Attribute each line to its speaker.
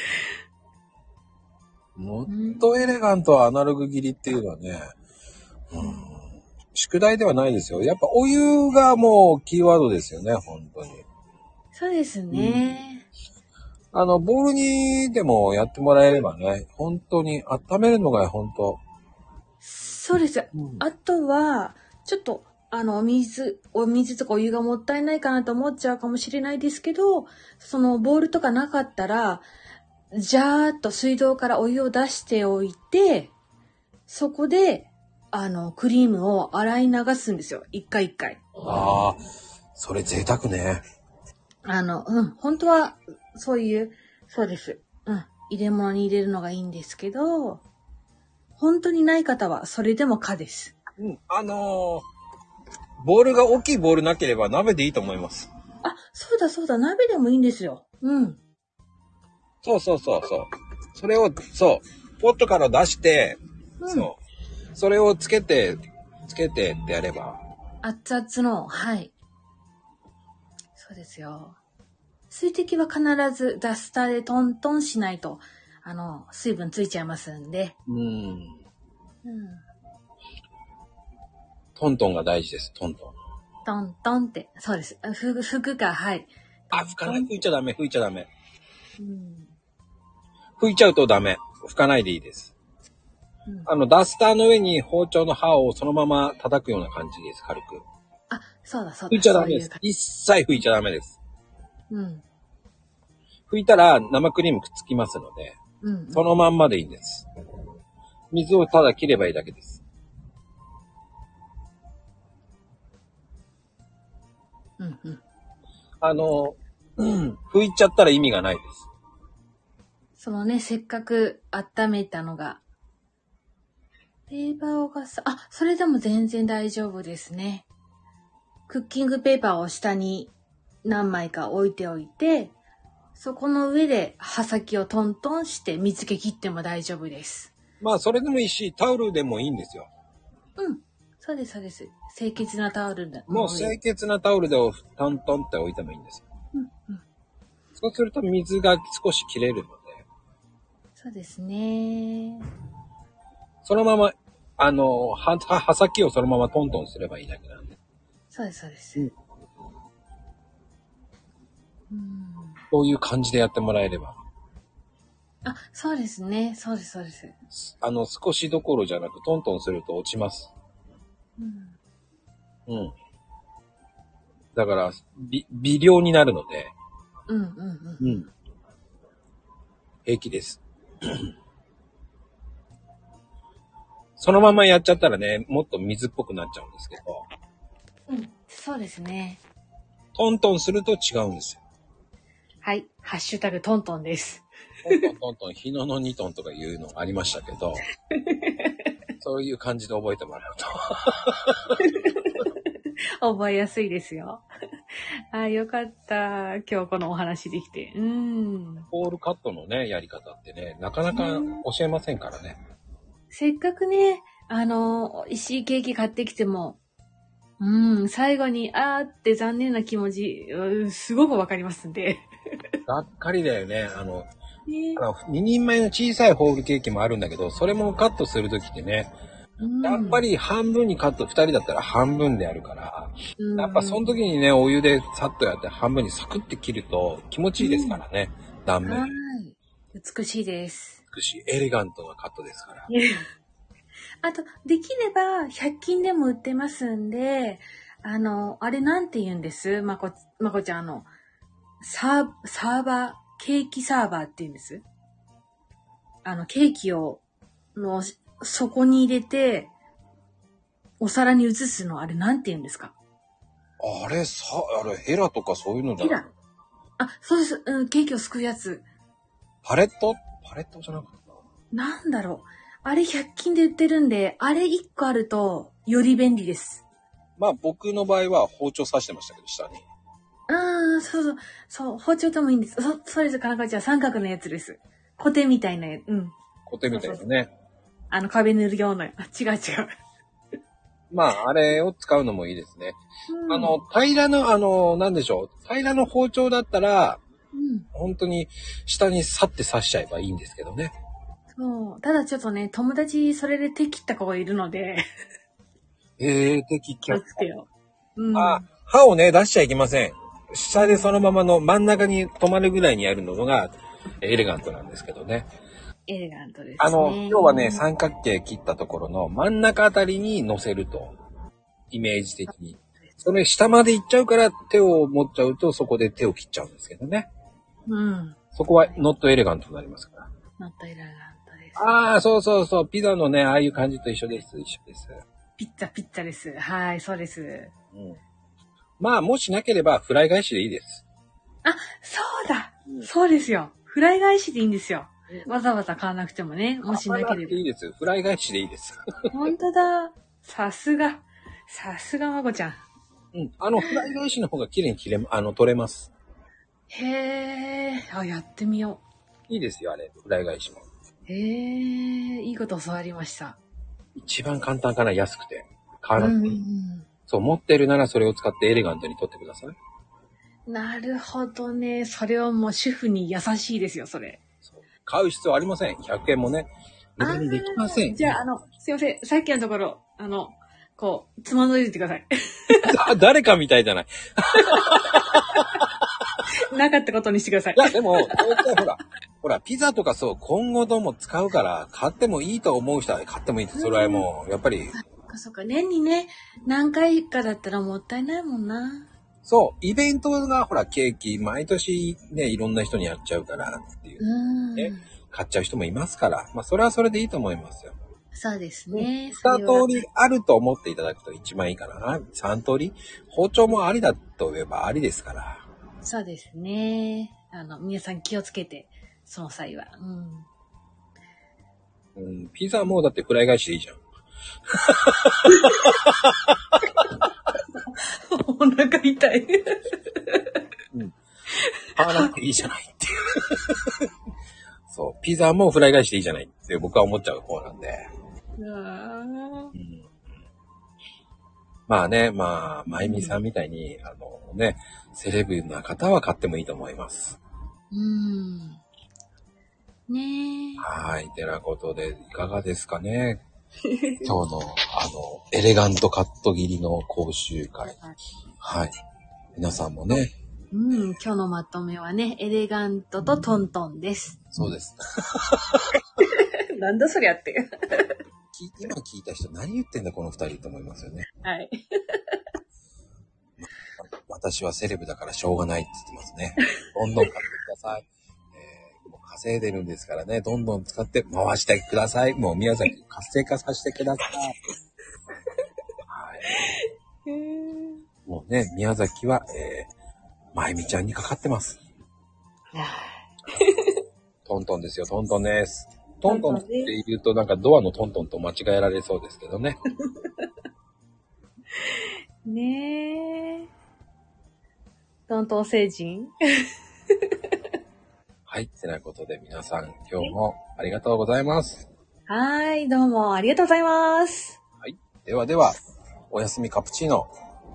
Speaker 1: ノットエレガントはアナログ切りっていうのはね、うん、宿題ではないですよ。やっぱお湯がもうキーワードですよね、本当に。
Speaker 2: そうですね。
Speaker 1: あの、ボールにでもやってもらえればね、本当に温めるのが本当。
Speaker 2: そうです。あとは、ちょっと、あの、お水、お水とかお湯がもったいないかなと思っちゃうかもしれないですけど、そのボールとかなかったら、ジャーっと水道からお湯を出しておいて、そこで、あの、クリームを洗い流すんですよ。一回一回。
Speaker 1: ああ、それ贅沢ね。
Speaker 2: あの、うん、本当は、そういう、そうです。うん、入れ物に入れるのがいいんですけど、本当にない方は、それでも可です。
Speaker 1: うん、あのーボールが大きいボールなければ鍋でいいと思います。
Speaker 2: あ、そうだそうだ、鍋でもいいんですよ。うん。
Speaker 1: そうそうそうそう。それを、そう、ポットから出して、
Speaker 2: うん
Speaker 1: そう。それをつけて、つけてってやれば。
Speaker 2: 熱々の、はい。そうですよ。水滴は必ずダスターでトントンしないと、あの、水分ついちゃいますんで。
Speaker 1: うん。
Speaker 2: うん。
Speaker 1: トントンが大事です、トントン。
Speaker 2: トントンって、そうです。ふぐ、ふぐか、はい。
Speaker 1: あ、拭かない、拭いちゃダメ、拭いちゃダメ。
Speaker 2: うん。
Speaker 1: 拭いちゃうとダメ。拭かないでいいです。
Speaker 2: うん
Speaker 1: あの、ダスターの上に包丁の刃をそのまま叩くような感じです、軽く。
Speaker 2: あ、そうだそうだ。
Speaker 1: 拭いちゃダメで
Speaker 2: そういう
Speaker 1: す
Speaker 2: 感。
Speaker 1: 一切拭いちゃダメです。
Speaker 2: じうん。
Speaker 1: 拭いたら生クリームくっつきますので、
Speaker 2: うんうん。
Speaker 1: そのまんまでいいんです。水をただ切ればいいだけです。
Speaker 2: うんうん。
Speaker 1: あの、 うん拭いちゃったら意味がないです。
Speaker 2: そのね、せっかく温めたのが、ペーパーをかさ、あ、それでも全然大丈夫ですね。クッキングペーパーを下に何枚か置いておいて、そこの上で刃先をトントンして見つけ切っても大丈夫です。
Speaker 1: まあ、それでもいいし、タオルでもいいんですよ。
Speaker 2: うん。そうです、そうです。清潔なタオルだ。
Speaker 1: もう清潔なタオルでトントンって置いてもいいんですよ。そうすると水が少し切れるので、
Speaker 2: そうですね。
Speaker 1: そのまま、あの、は、は刃先をそのままトントンすればいいだけなんで、
Speaker 2: そうです、そうです。
Speaker 1: うん
Speaker 2: うん
Speaker 1: そういう感じでやってもらえれば、
Speaker 2: あ、そうですね。そうです、そうです。
Speaker 1: あの、少しどころじゃなくトントンすると落ちます。
Speaker 2: うん、
Speaker 1: うん。だから、び微量になるので、
Speaker 2: うん、うんうん。
Speaker 1: うん。平気です。そのままやっちゃったらね、もっと水っぽくなっちゃうんですけど、
Speaker 2: うん、そうですね。
Speaker 1: トントンすると違うんですよ。
Speaker 2: はい。ハッシュタグトントンです。
Speaker 1: トントントントン、日野の2トンとかいうのありましたけど、そういう感じで覚えてもらうと。
Speaker 2: 覚えやすいですよ。 あーよかった。今日このお話できて。うん。
Speaker 1: ボールカットのね、やり方ってね、なかなか教えませんからね。
Speaker 2: せっかくね、あのー、美味しいケーキ買ってきても、 うん、最後に、あーって残念な気持ち、うんすごくわかりますんで。
Speaker 1: がっかりだよね。あの、
Speaker 2: ね
Speaker 1: あの2人前の小さいホールケーキもあるんだけど、それもカットするときってね、やっぱ、り半分にカット、2人だったら半分でやるから、
Speaker 2: うん
Speaker 1: やっぱその時にね、お湯でさっとやって半分にサクって切ると気持ちいいですからね。断
Speaker 2: は
Speaker 1: 面
Speaker 2: い。美しいです。
Speaker 1: 美しい、エレガントなカットですから。
Speaker 2: あと、できれば、100均でも売ってますんで、あの、あれなんて言うんですまこ、まこちゃん、あの、サー、サーバー、ケーキサーバーって言うんですあの、ケーキを、の、そこに入れて、お皿に移すの、あれなんて言うんですか
Speaker 1: あれさ、あれヘラとかそういうのじゃ
Speaker 2: ヘ
Speaker 1: ない
Speaker 2: ラ。あ、そうです、うん、ケーキをすくうやつ。
Speaker 1: パレットパレットじゃなかった
Speaker 2: なんだろう。あれ100均で売ってるんで、あれ1個あると、より便利です。
Speaker 1: まあ僕の場合は包丁刺してましたけど、下に。
Speaker 2: うん、そうそう。そう、包丁でもいいんです。そ、そうです、かなかちゃん。三角のやつです。コテみたいなやつ。うん。
Speaker 1: コテみたいなね。
Speaker 2: あの、壁塗るような。あ違う違う。
Speaker 1: まああれを使うのもいいですね。
Speaker 2: うん
Speaker 1: あの、、平らの、あの、なんでしょう。平らの包丁だったら、
Speaker 2: うん。
Speaker 1: 本当に下に去って刺しちゃえばいいんですけどね。
Speaker 2: そう。ただちょっとね、友達、それで手切った子がいる ので、
Speaker 1: ええ的
Speaker 2: 気
Speaker 1: キャ
Speaker 2: を
Speaker 1: ッ
Speaker 2: つけよう。うん。
Speaker 1: あ、歯をね、出しちゃいけません。下でそのままの真ん中に止まるぐらいにやるのがえーエレガントなんですけどね。
Speaker 2: エレガントです、ね。
Speaker 1: あの、今日はね、三角形切ったところの真ん中あたりに乗せると。イメージ的に。それ下まで行っちゃうから手を持っちゃうとそこで手を切っちゃうんですけどね。
Speaker 2: うん。
Speaker 1: そこはノットエレガントになりますから。
Speaker 2: ノットエレガントです。
Speaker 1: ああ、そうそうそう。ピザのね、ああいう感じと一緒です。一緒です。
Speaker 2: ピッツァピッツァです。はい、そうです。
Speaker 1: うん。まあ、もしなければフライ返しでいいです。
Speaker 2: そうだ
Speaker 1: うん
Speaker 2: そうですよ。フライ返しでいいんですよ。わざわざ買わなくてもね、もしなけれ
Speaker 1: いいです。フライ返しでいいです。
Speaker 2: ば。本当だ。さすが。さすがまこちゃん。
Speaker 1: うん。あの、フライ返しの方が綺麗に切れ、あの、取れます。
Speaker 2: へえ。あ、やってみよ
Speaker 1: いいですよ、あれ。フライ返しも。
Speaker 2: う。へえ。いいこと教わりました。
Speaker 1: 一番簡単かな、安くて。買
Speaker 2: う
Speaker 1: わなく
Speaker 2: ん
Speaker 1: て
Speaker 2: う
Speaker 1: いい
Speaker 2: ん
Speaker 1: そう、持ってるならそれを使ってエレガントに取ってください。
Speaker 2: うん。なるほどね。それはもう主婦に優しいですよ、それ。
Speaker 1: そう買う必要ありません。100円もね。無駄にできません。
Speaker 2: じゃあ、あの、すいません。さっきのところ、あの、こう、つまずいててください。
Speaker 1: だ誰かみたいじゃない。
Speaker 2: なかったことにしてください
Speaker 1: い。や、でも、こうやってほら、ほら、ピザとかそう、今後とも使うから、買ってもいいと思う人は買ってもいいです。それはもう、やっぱり、
Speaker 2: そっかそっか、年にね、何回かだったらもったいないもんな。
Speaker 1: そう、イベントがほら、ケーキ、毎年ね、いろんな人にやっちゃうからっていう、
Speaker 2: うん。
Speaker 1: ね買っちゃう人もいますから、まあ、それはそれでいいと思いますよ。
Speaker 2: そうですね。
Speaker 1: 二
Speaker 2: そ
Speaker 1: 通
Speaker 2: れは
Speaker 1: りあると思っていただくと一番いいかな。三通り包丁もありだと言えばありですから。
Speaker 2: そうですね。あの、皆さん気をつけて、その際は。うん。
Speaker 1: う ん、ピザもだってフライ返しでいいじゃん。
Speaker 2: お腹痛い。
Speaker 1: 買わなくていいじゃないっていう。 そう、ピザもフライ返しでいいじゃないって僕は思っちゃう方なんで。うんまあね、まあ、まゆみさんみたいに、あのね、セレブな方は買ってもいいと思います。
Speaker 2: うん。ねえ。
Speaker 1: はい。てなことで、いかがですか ね今日の、あの、エレガントカット切りの講習会。はい。皆さんもね、
Speaker 2: うん、今日のまとめはね、エレガントとトントンです。
Speaker 1: そうです。
Speaker 2: なんだそりゃって。
Speaker 1: き今聞いた人何言ってんだこの二人と思いますよね。
Speaker 2: はい。
Speaker 1: 私はセレブだからしょうがないって言ってますね。どんどん買ってください。えー、もう稼いでるんですからね、どんどん使って回してください。もう宮崎活性化させてください。はい。もうね、宮崎は、えー、まゆみちゃんにかかってます。トントンですよ、トントンです。トントンって言うとなんかドアのトントンと間違えられそうですけどね。
Speaker 2: ねえ。トントン星人
Speaker 1: はい。ってなことで皆さん今日もありがとうございます。
Speaker 2: はい、どうもありがとうございます。
Speaker 1: ではでは、おやすみカプチーノ。